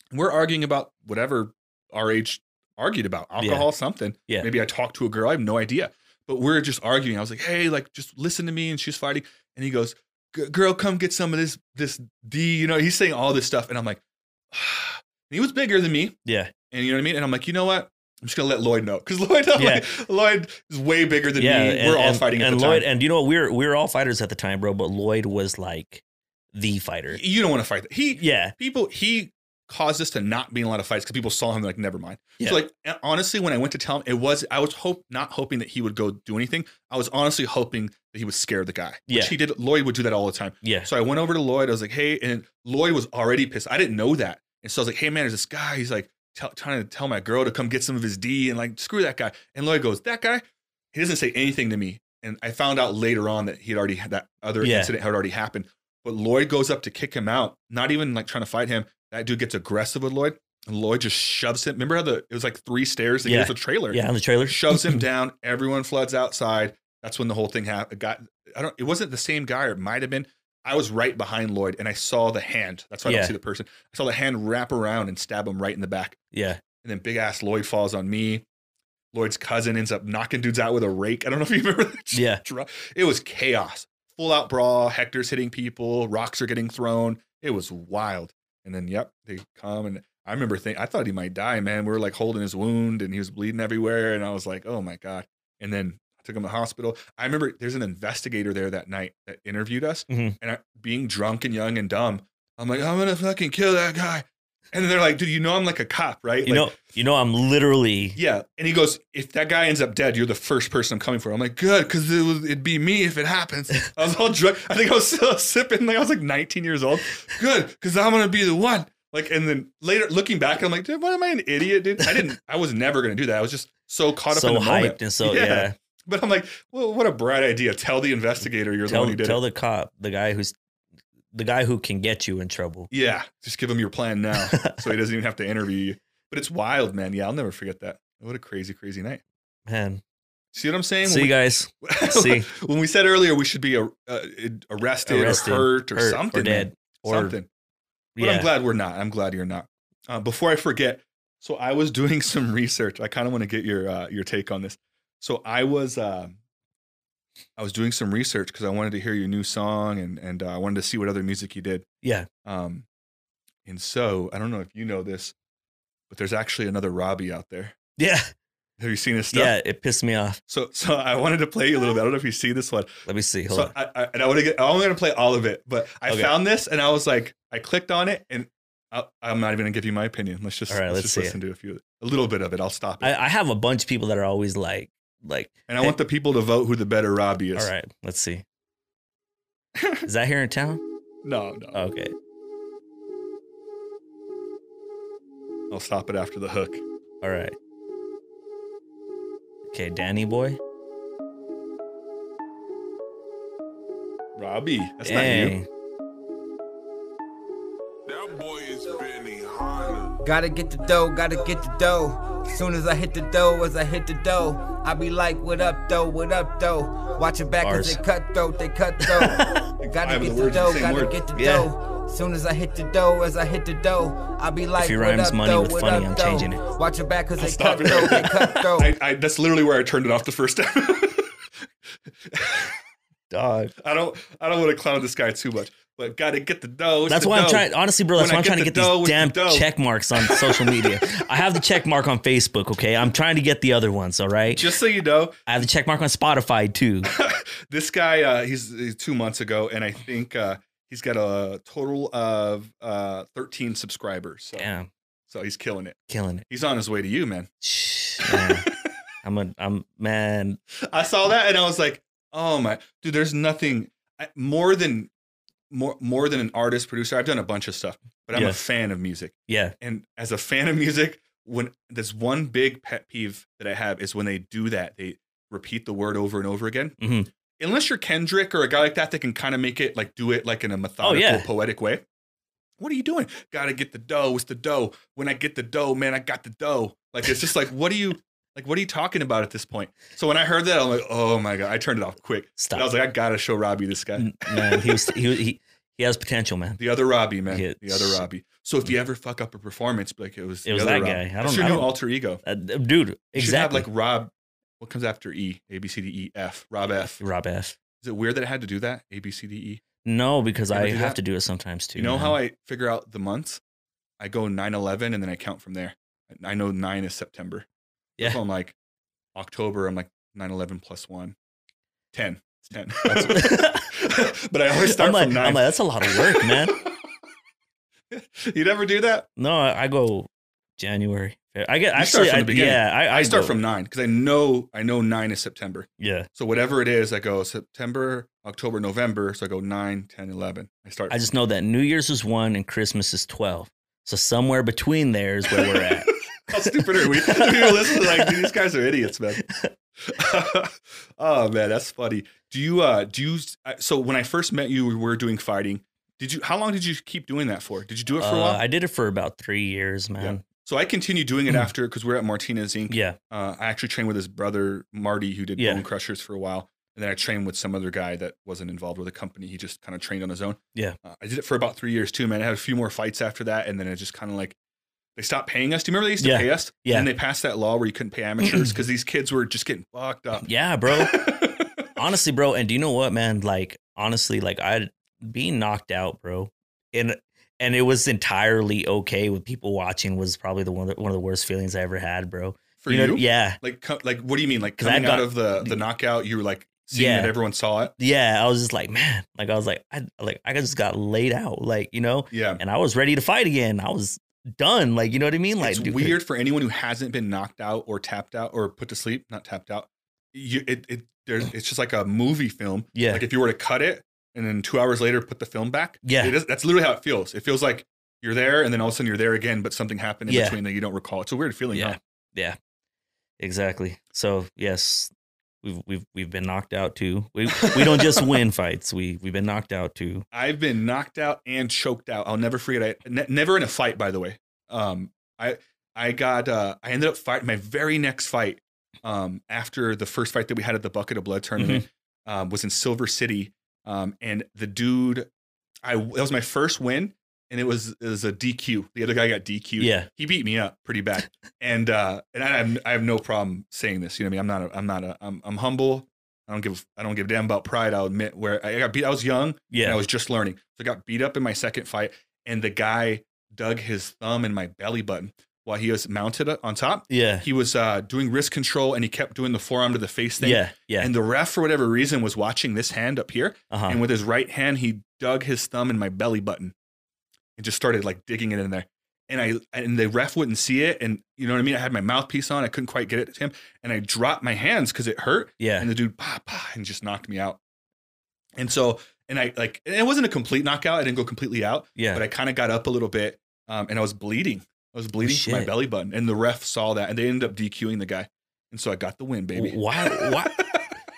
we're arguing about whatever our age argued about alcohol something Yeah. maybe i talked to a girl i have no idea but we're just arguing i was like hey like just listen to me and she's fighting and he goes "G- girl come get some of this this d you know he's saying all this stuff and i'm like and he was bigger than me Yeah. and you know what i mean and i'm like you know what i'm just gonna let lloyd know because lloyd I'm Yeah. like, lloyd is way bigger than yeah, me and- we're all and- fighting at And the Lloyd, time. and you know what? We were we were all fighters at the time, bro. But Lloyd was like the fighter. you don't want to fight that he Yeah, people he caused us to not be in a lot of fights because people saw him like never mind Yeah. so like a- honestly when i went to tell him it was i was hope not hoping that he would go do anything i was honestly hoping that he was scared of the guy Yeah. which he did lloyd would do that all the time yeah, so i went over to lloyd i was like hey and lloyd was already pissed i didn't know that and so i was like hey man there's this guy he's like tell trying to tell my girl to come get some of his d and like screw that guy and lloyd goes that guy he doesn't say anything to me and i found out later on that he had already had that other Yeah. incident had already happened but Lloyd goes up to kick him out, not even like trying to fight him. That dude gets aggressive with Lloyd, and Lloyd just shoves him. Remember how the it was like three stairs to Yeah. get to the trailer? yeah. On the trailer, Shoves him down. Everyone floods outside. That's when the whole thing happened. Got I don't. It wasn't the same guy, or it might have been. I was right behind Lloyd, and I saw the hand. That's why I Yeah. don't see the person. I saw the hand wrap around and stab him right in the back. Yeah, And then big ass Lloyd falls on me. Lloyd's cousin ends up knocking dudes out with a rake. I don't know if you remember that. shit yeah. dr- it was chaos full out brawl hector's hitting people rocks are getting thrown it was wild and then yep they come and i remember thinking i thought he might die man we were like holding his wound and he was bleeding everywhere and i was like oh my god and then i took him to the hospital i remember there's an investigator there that night that interviewed us Mhm. and I, being drunk and young and dumb i'm like i'm gonna fucking kill that guy and then they're like dude you know i'm like a cop right You Like, know, you know. I'm literally. yeah. And he goes, if that guy ends up dead, you're the first person I'm coming for. I'm like, good, because it was, it'd be me if it happens. I was all drunk. I think I was still sipping. Like I was like 19 years old. Good, because I'm gonna be the one. Like, and then later looking back, I'm like, dude, what am I an idiot, dude? I didn't. I was never gonna do that. I was just so caught up so in the hyped moment. and so Yeah. yeah. But I'm like, well, what a bright idea. Tell the investigator you're the one Tell who did tell it. the cop, the guy who's the guy who can get you in trouble. yeah, just give him your plan now, so he doesn't even have to interview you. But it's wild, man. Yeah, I'll never forget that. What a crazy, crazy night. Man, See what I'm saying? See you guys. guys. See. when we said earlier we should be a, uh, arrested, Arrested, or hurt or hurt, or something, man. dead, or- something. But yeah. I'm glad we're not. I'm glad you're not. Uh, before I forget, so I was doing some research. I kind of want to get your uh, your take on this. So I was um I was doing some research because I wanted to hear your new song and and uh, I wanted to see what other music you did. Yeah. Um, and so I don't know if you know this, but there's actually another Robbie out there. Yeah. Have you seen his stuff? Yeah. It pissed me off. So so I wanted to play you a little bit. I don't know if you see this one. Let me see. Hold So on. I, I, and I want to get. I'm going to play all of it, but I Okay. found this and I was like, I clicked on it, and I, I'm not even going to give you my opinion. Let's just All right, let's just see it. listen to a few, a little bit of it. I'll stop it, I, I have a bunch of people that are always like, like, and I want the people to vote who the better Robbie is. all right, let's see. Is that here in town? No, no, Okay. I'll stop it after the hook. All right. Okay, Danny boy. Robbie, that's not you. Dang. That boy is Benny Hanna. Gotta get the dough, gotta get the dough. Soon as I hit the dough, as I hit the dough, I be like, what up though, what up though? Watch your back cause they cutthroat, they cutthroat. Five gotta of the get the words are the dough, same gotta word. get the Yeah. dough. Soon as I hit the dough, as I hit the dough, I be like, he what rhymes up money though, with what funny, up I'm though? changing it. Watch your back cause they Stop it. cutthroat, they I, cutthroat. I, that's literally where I turned it off the first time. Dog. I don't, I don't want to clown this guy too much, but gotta get the dough. it's That's the why I'm dough. trying. Honestly, bro, that's When I why I'm get the trying to get these dough, it's damn the dough. check marks on social media. I have the check mark on Facebook. Okay, I'm trying to get the other ones. All right. Just so you know, I have the check mark on Spotify too. this guy uh he's, he's two months ago and i think uh he's got a total of uh 13 subscribers so, Damn, so he's killing it killing it. he's on his way to you man Shh, man. I'm a, I'm man. i saw that and i was like oh my dude there's nothing I- more than more more than an artist producer i've done a bunch of stuff but i'm Yeah. a fan of music Yeah, and as a fan of music when there's one big pet peeve that i have is when they do that they repeat the word over and over again Mhm. unless you're kendrick or a guy like that that can kind of make it like do it like in a methodical Oh, yeah. poetic way what are you doing gotta get the dough it's the dough when i get the dough man i got the dough like it's just like what are you like what are you talking about at this point so when i heard that i'm like oh my god i turned it off quick stop. And i was like i gotta show robbie this guy N- man, he was he he he has potential, man. the other Robbie, man. Yeah. The other Robbie. So if you ever fuck up a performance, be like it was It was the that other guy. I Robbie. don't- That's your I new don't- alter ego. Uh, dude, You should have exactly. like Rob. What comes after E? A B C D E F. Rob F. Rob F. Is it weird that I had to do that? A B C D E. No, because You ever I do have that? to do it sometimes too. You know man. how I figure out the months? I go 9-11 and then I count from there. I know nine is September. Yeah. So I'm like October. I'm like 9-11 plus one. Ten. It's ten. That's- but I always start I'm like, from 9 I'm like, that's a lot of work, man. you never do that? no, I, I go January. I get You start actually, from I, the beginning. yeah, I, I start from nine because I know I know nine is September. yeah. So whatever it is, I go September, October, November. So I go 9, 10, 11. I start. I just know that New Year's is one and Christmas is twelve. So somewhere between there is where we're at. How stupid are we? People listen to like, dude, these guys are idiots, man. oh man, that's funny. Do you uh do you I- so when I first met you, we were doing fighting. Did you how long did you keep doing that for? Did you do it for a Uh, while? I did it for about three years, man. so I continued doing it after because we're at Martinez Inc. Yeah, Uh, I actually trained with his brother Marty, who did Yeah. Bone Crushers for a while, and then I trained with some other guy that wasn't involved with a company. He just kind of trained on his own. Yeah. uh, I did it for about three years too, man. I had a few more fights after that, and then it just kind of like they stopped paying us. Do you remember they used to Yeah. pay us? Yeah. and then they passed that law where you couldn't pay amateurs because these kids were just getting fucked up. yeah, bro. honestly, bro, and do you know what, man? Like, honestly, like I being knocked out, bro, and and it was entirely okay with people watching was probably the one of the, one of the worst feelings I ever had, bro. for you, you know, yeah, like co- like what do you mean? Like 'Cause I coming got- out of the the knockout, you were like seeing Yeah. that everyone saw it. yeah. I was just like, man, like I was like, I like I just got laid out, like you know, Yeah. and I was ready to fight again. I was done, like you know what I mean? Like, it's dude, weird for anyone who hasn't been knocked out or tapped out or put to sleep, not tapped out. You, it, it, there's, it's just like a movie film. Mm. Yeah, Like if you were to cut it and then two hours later put the film back, Yeah. it is, that's literally how it feels. It feels like you're there and then all of a sudden you're there again, but something happened in Yeah. between that you don't recall. It's a weird feeling. yeah, huh? yeah, exactly. So yes. We've, we've, we've been knocked out too. We, we don't just win fights. We we've been knocked out too. I've been knocked out and choked out. I'll never forget. I ne- never in a fight, by the way. Um, I I got uh, I ended up fighting my very next fight. um, after the first fight that we had at the Bucket of Blood tournament um, was in Silver City, um, and the dude, I that was my first win, and it was it was a DQ. The other guy got DQ. Yeah. he beat me up pretty bad, and uh, and I have, I have no problem saying this. You know what I mean? I'm not a, I'm not a I'm, I'm humble. I don't give I don't give a damn about pride. I'll admit where I got beat. I was young. Yeah. And I was just learning. So I got beat up in my second fight, and the guy dug his thumb in my belly button while he was mounted on top. yeah. He was uh, doing wrist control, and he kept doing the forearm to the face thing. Yeah. Yeah. And the ref, for whatever reason, was watching this hand up here, Uh-huh. and with his right hand, he dug his thumb in my belly button, and just started like digging it in there. And I and the ref wouldn't see it, and you know what I mean. I had my mouthpiece on, I couldn't quite get it to him, and I dropped my hands because it hurt yeah. and the dude pop pop and just knocked me out. And so, and I like, and it wasn't a complete knockout. I didn't go completely out, Yeah. but I kind of got up a little bit, um, and I was bleeding. I was bleeding from my shit. belly button, and the ref saw that, and they ended up DQing the guy. And so I got the win, baby. Why? Why?